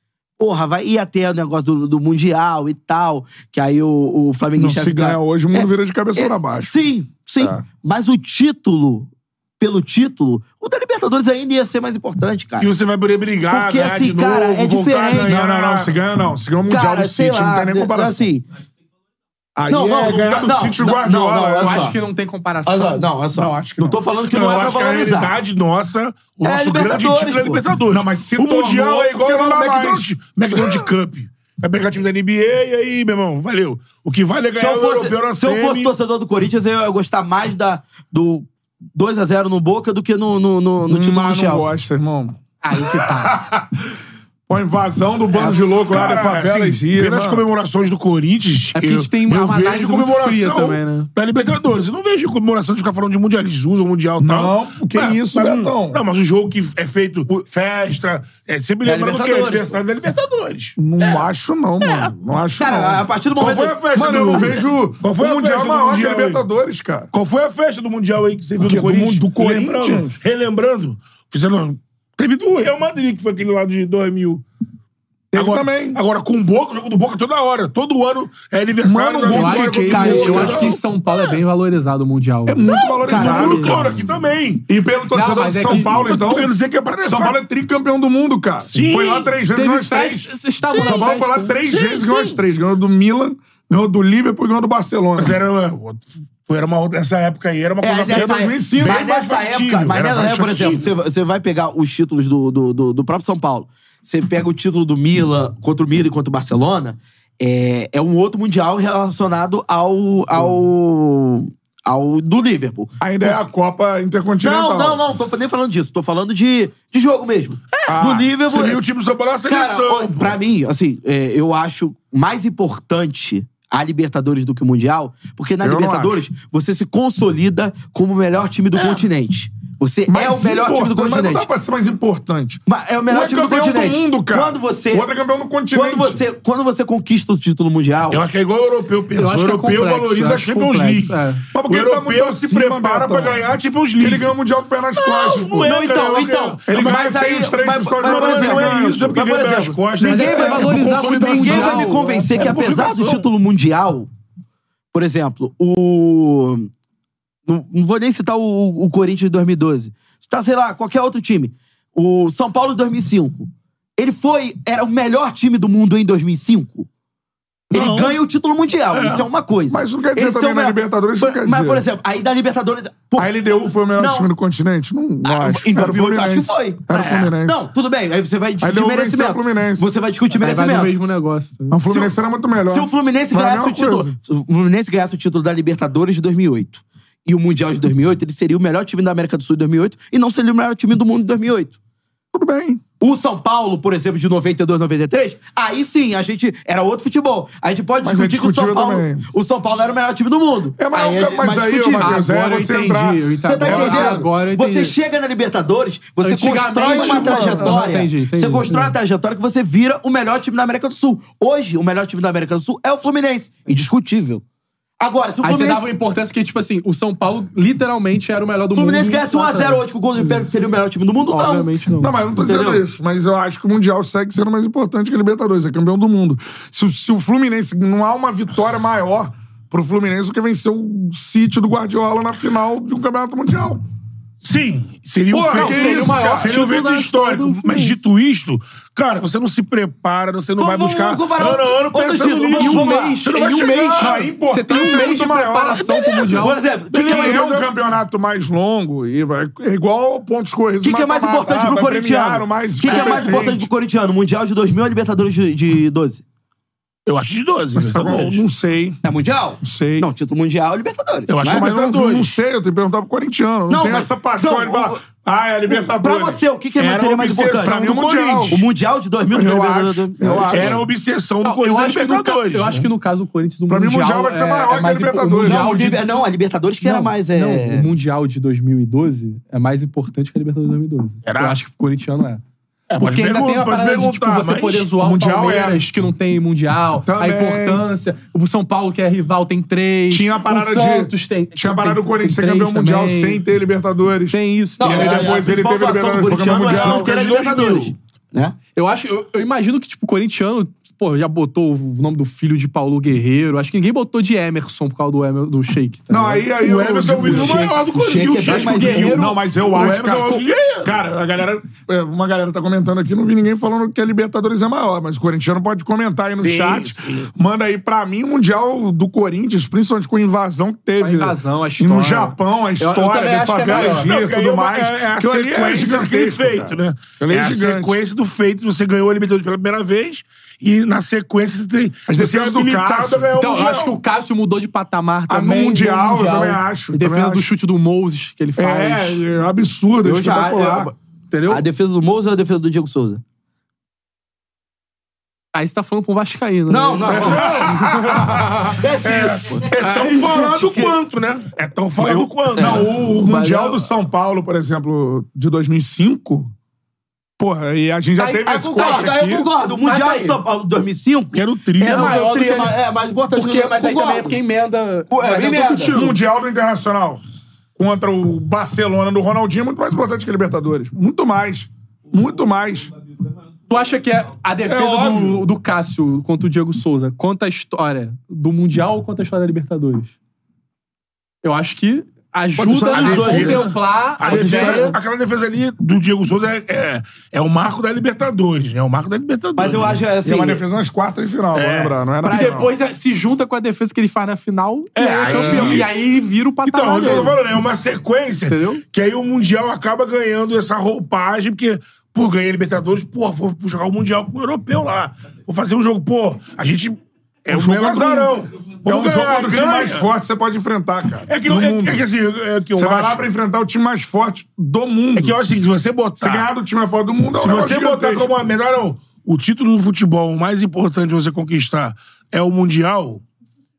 Porra, vai ir até o negócio do, do Mundial e tal. Que aí o, o Flamengo é, tá Não, se ganhar hoje, o mundo vira de cabeça pra baixo. Sim, Sim, É. mas o título, pelo título, o da Libertadores ainda ia ser mais importante, cara. E você vai poder brigar, Porque, ganhar assim, de cara, novo, é voltar a diferente. ganhar. Não, não, não. Se ganha, não. Se ganha o Mundial cara, do sei City, não tem nem de- comparação. Assim, Aí Não, não, é não, ganhar do não, City do não, Guardiola. não, não, Eu olha acho só. que não tem comparação. olha só, não, olha só. Não, acho que não não. tô falando que Não, não, eu é pra acho que a valorizar. realidade nossa, o É nosso grande Libertadores, título é pô. Libertadores. Não, mas se o Mundial tornou, é igual porque não ao dá McDonald's, McDonald's Cup. Vai pegar o time da NBA e aí, meu irmão, valeu. O que vale é ganhar Se eu o fosse, europeu na se eu semi. fosse torcedor do Corinthians, eu ia gostar mais da, do 2x0 no Boca do que no, no, no, no título do Mas não Chelsea. gosta, irmão. Aí que tá. Com a invasão do bando de louco lá É, Cara, da favela assim, e gira. pelas mano. comemorações do Corinthians. É porque a gente tem uma análise muito fria também, né? Da Libertadores. Eu não vejo comemoração de ficar falando de mundial. Eles usam o mundial e tal. Não, que isso, mas, Betão. Não, mas o jogo que é feito festa. É sempre Da lembrando que é Libertadores, aniversário da Libertadores. Não acho, não, mano. Não acho, É. Cara, não. a partir do Qual momento. foi a festa? Mano, eu do- não vejo Qual foi o a Mundial festa do maior que a Mundial, hein? Libertadores, cara. Qual foi a festa do Mundial aí que você viu quê? Do do Corinthians? mundo do Corinthians? Lembrando, relembrando. Fizeram. Teve do Real Madrid, que foi aquele lá de 2000. Teve agora, também. Agora, com o Boca, o jogo do é Boca toda hora. Todo ano é aniversário. Mano, da o Eu Boca vitória acho que, do cara, Boca. eu acho que em São Paulo é bem valorizado o Mundial. É muito valorizado. Claro, claro, aqui também. E pelo torcedor mas de é São que- Paulo, Eu então. tô querendo dizer que é pra São Paulo é tricampeão do mundo, cara. Sim. Foi lá três vezes, Teve ganhou as três. festa- vocês estavam São na Paulo foi lá festa. três Sim, vezes, ganhou sim. as três. Ganhou do Milan, ganhou do Liverpool e ganhou do Barcelona. Mas era, foi- era uma outra- essa época aí, era uma coisa É, que era nessa, 2005, mas bem mais nessa factível, época, mas era nessa mais época, por exemplo, você, você vai pegar os títulos do, do, do, do próprio São Paulo. Você pega o título do Milan contra o Milan e contra o Barcelona. É, é um outro mundial relacionado ao. ao. ao do Liverpool. Ainda é a Copa Intercontinental. Não, não, não, tô nem falando disso. Tô falando de, de jogo mesmo. do Liverpool. Ah, é- Você viu o time do São Paulo na Cara, seleção. ó, pô. pra mim, assim, é, eu acho mais importante a Libertadores do que o Mundial, porque na Eu não Libertadores você se consolida como o melhor time do continente. Você é o melhor time do importante, Mas não dá continente. pra ser mais importante. Mas é o Um melhor é time do campeão do continente. mundo, cara. Quando você. O outro é campeão do continente. quando você, quando você conquista o título mundial, Eu acho que é igual o europeu pensa. Eu O acho que é europeu complexo, eu valoriza a acho Champions League. complexo, é. Mas porque O ele tá europeu muito se acima, prepara pra Betão. ganhar a Champions Que League. ele ganhou o Mundial com o pé nas costas, pô. não é, Não, cara, então, eu- então. Ele mas ganha aí- seis, três, mas- só mas, assim, de por uma exemplo, Não é isso, é porque mas, ganha por pelas exemplo, costas. ninguém é né? vai por valorizar o consolidação. Ninguém vai me Mundial, convencer que é por apesar do consolidação. título mundial, por exemplo, o. Não, não vou nem citar o, o Corinthians de 2012. Citar, sei lá, qualquer outro time. O São Paulo de 2005. Ele foi. Era o melhor time do mundo em 2005. Ele Não. ganha o título mundial. Isso é uma coisa. Mas isso não quer dizer Ele ser também o na melhor- Libertadores, isso não Por- quer Mas, dizer. por exemplo, aí da Libertadores. pô, A LDU foi o melhor Não. time do continente? Não, não ah, acho. Em Era o 2008, acho que Fluminense. foi. Era o É. Fluminense. Não, tudo bem. Aí você vai discutir deu um o venceu merecimento. o Fluminense. Você vai discutir Aí vai no merecimento. mesmo negócio. Não, o Fluminense era muito um melhor. Se o Fluminense Mas é a ganhasse o mesma título. coisa. se o Fluminense ganhasse o título da Libertadores de 2008 e o Mundial de 2008, ele seria o melhor time da América do Sul de 2008 e não seria o melhor time do mundo de 2008. Tudo bem. O São Paulo, por exemplo, de 92, 93, aí sim, a gente era outro futebol. A gente pode Mas é discutir que o São discutível Paulo, também. o São Paulo era o melhor time do mundo. É, mas aí, aí, mas aí mais ô, discutível. Matheus, é Agora eu você entendi, entrar... eu entendi. Você tá Agora- entendendo? agora eu entendi. você chega na Libertadores, você Antigamente, constrói uma mano, trajetória. eu entendi, entendi, você constrói uma entendi. trajetória que você vira o melhor time da América do Sul. Hoje, o melhor time da América do Sul é o Fluminense. Indiscutível. Agora, se o Aí você Fluminense, dava importância que, tipo assim, o São Paulo literalmente era o melhor do o Fluminense mundo. ganhasse 1x0 hoje com o gol de pênalti, seria o melhor time do mundo? Obviamente não. um Não, mas eu não tô dizendo Entendeu? isso. Mas eu acho que o Mundial segue sendo mais importante que a Libertadores. É campeão do mundo. Se, o- se o Fluminense... Não há uma vitória maior pro Fluminense do que vencer o City do Guardiola na final de um campeonato mundial. Sim, seria um Porra, feito. que seria isso, o maior cara. Seria um título feito da história histórico. do Mas Fluminense. dito isto, cara, você não se prepara, você não Vamos- vai buscar vamos comparar ano a ano outros pensando títulos, nisso. vamos Em um lá. mês, você não Em vai um chegar. mês, Ah, a Você importância tem um é mês muito de maior. preparação pro Mundial. Por exemplo, o que, Quem é mais é o campeonato mais longo e vai- é igual pontos corridos. O que, que é mais tá, mata-mata, importante pro vai premiar o corintiano? mais O que, que é mais importante pro corintiano? Mundial de 2000 ou Libertadores de, de 12? Eu acho de 12. Mas tá bom, exatamente. Não sei. É Mundial? Sei. Não, título mundial é Libertadores. Eu acho né? mais Mas um não, Libertadores. não sei, eu tenho que perguntar pro corintiano. Não, Não, tem mas- essa paixão não, de falar, o- ah, é a Libertadores. Pra você, o que, que Era seria mais obsessão importante? Pra mim, do o Mundial. Corinthians. O Mundial de 2000 Eu da acho, Libertadores. eu acho. Era a obsessão do Não, Corinthians eu, na acho que no, ca- Libertadores. eu acho que no caso do Corinthians o é né? Pra mim, o Mundial. Mundial vai ser é- maior é que a mais impo- Libertadores. é o Não, Mundial o de- Liber- não, a Libertadores que era mais. É... Não, o Mundial de 2012 é mais importante que a Libertadores de 2012. Será? Eu acho que o corintiano é. pode Porque ainda pergun- tem a pode parada de tipo, perguntar, você mas poder zoar o o, Mundial é. Palmeiras, que não tem Mundial, Também. a importância. O São Paulo, que é rival, tem três. Tinha a parada o Santos de. tem. tinha a tem- parada do tem Corinthians ser três campeão mundial também. sem ter Libertadores. Tem isso. Não, E aí a- a depois ele principal teve atuação Libertadores, do foi campeão corintiano é mundial, não ter a campeão de 2000. Libertadores. Né? Eu acho, eu, eu imagino que, tipo, o corintiano pô, já botou o nome do filho de Paulo Guerreiro. Acho que ninguém botou de Emerson por causa do, Emer, do Sheik. tá Não, ligado? aí, aí O Emerson é o ídolo Sheik- maior do o Sheik Corinthians, é o Sheik bem mais é o guerreiro. guerreiro. Não, mas eu O acho que. um um Emerson é o ficou- guerreiro. Cara, a galera. é, Uma galera tá comentando aqui, não vi ninguém falando que a Libertadores é maior, mas o corintiano pode comentar aí no Sim, chat. sim. Manda aí, pra mim, o Mundial do Corinthians, principalmente com a invasão que teve. A invasão, No a história. Japão, a Eu- eu história, também de acho que é favela maior. Egito e porque aí tudo é uma- mais. É, é a Aquilo ali sequência daquele gigantesco, feito, cara. né? Aquilo ali é a gigante. sequência do feito. Você ganhou a Libertadores pela primeira vez e na sequência você tem... As você é defesas do habilitado Cássio. a ganhar o Então, eu Mundial. acho que o Cássio mudou de patamar Ah, no também. Mundial, no eu também acho, Em defesa também do acho. chute do Moses que ele faz. É, é absurdo, Eu já- espetacular. eu- Entendeu? tá, é, A defesa do Mouza ou a defesa do Diego Souza? Aí você tá falando com o Vascaíno. né? É tão falado quanto, né? É tão falado quanto. Não, o, o Mundial Valeu. do São Paulo, por exemplo, de 2005. Porra, e a gente já teve esse corte aqui. tá eu concordo. O Mas Mundial tá aí. de São Paulo 2005 Que era o trio. é né? maior do que... ele- É, mais importante. Porque, eu mas aí concordo. também é porque emenda. Pô, é mas bem eu tô merda. contigo. Mundial do Internacional contra o Barcelona do Ronaldinho é muito mais importante que a Libertadores. Muito mais. Muito mais. Tu acha que é a É defesa óbvio. do, do Cássio contra o Diego Souza conta a história do Mundial ou conta a história da Libertadores? Eu acho que ajuda história a dos dois. contemplar A a defesa- ideia. aquela defesa ali do Diego Souza é, é, é o marco da Libertadores. É o marco da Libertadores. Mas eu acho que E assim... é uma defesa nas quartas de final, vou É. lembrar. Não é na E final. depois é- se junta com a defesa que ele faz na final e É, aí é campeão. aí- E aí ele vira o Então, patamar eu tô dele. falando, é uma sequência Entendeu? que aí o Mundial acaba ganhando essa roupagem, porque, pô, ganhei a Libertadores, pô, vou jogar o Mundial com o europeu lá. Vou fazer um jogo, pô, a gente. É um jogo contra o- azarão. É um Vamos jogo ganhar, contra o time ganha. mais forte que você pode enfrentar, cara. É que, no não, é, mundo. é que assim, é que eu você vai acho- lá pra enfrentar o time mais forte do mundo. É que eu acho assim, se você botar. Você ganhar do time mais forte do mundo Se é um negócio você botar gigantesco. como a medalha, não, o título do futebol, o mais importante de você conquistar é o Mundial,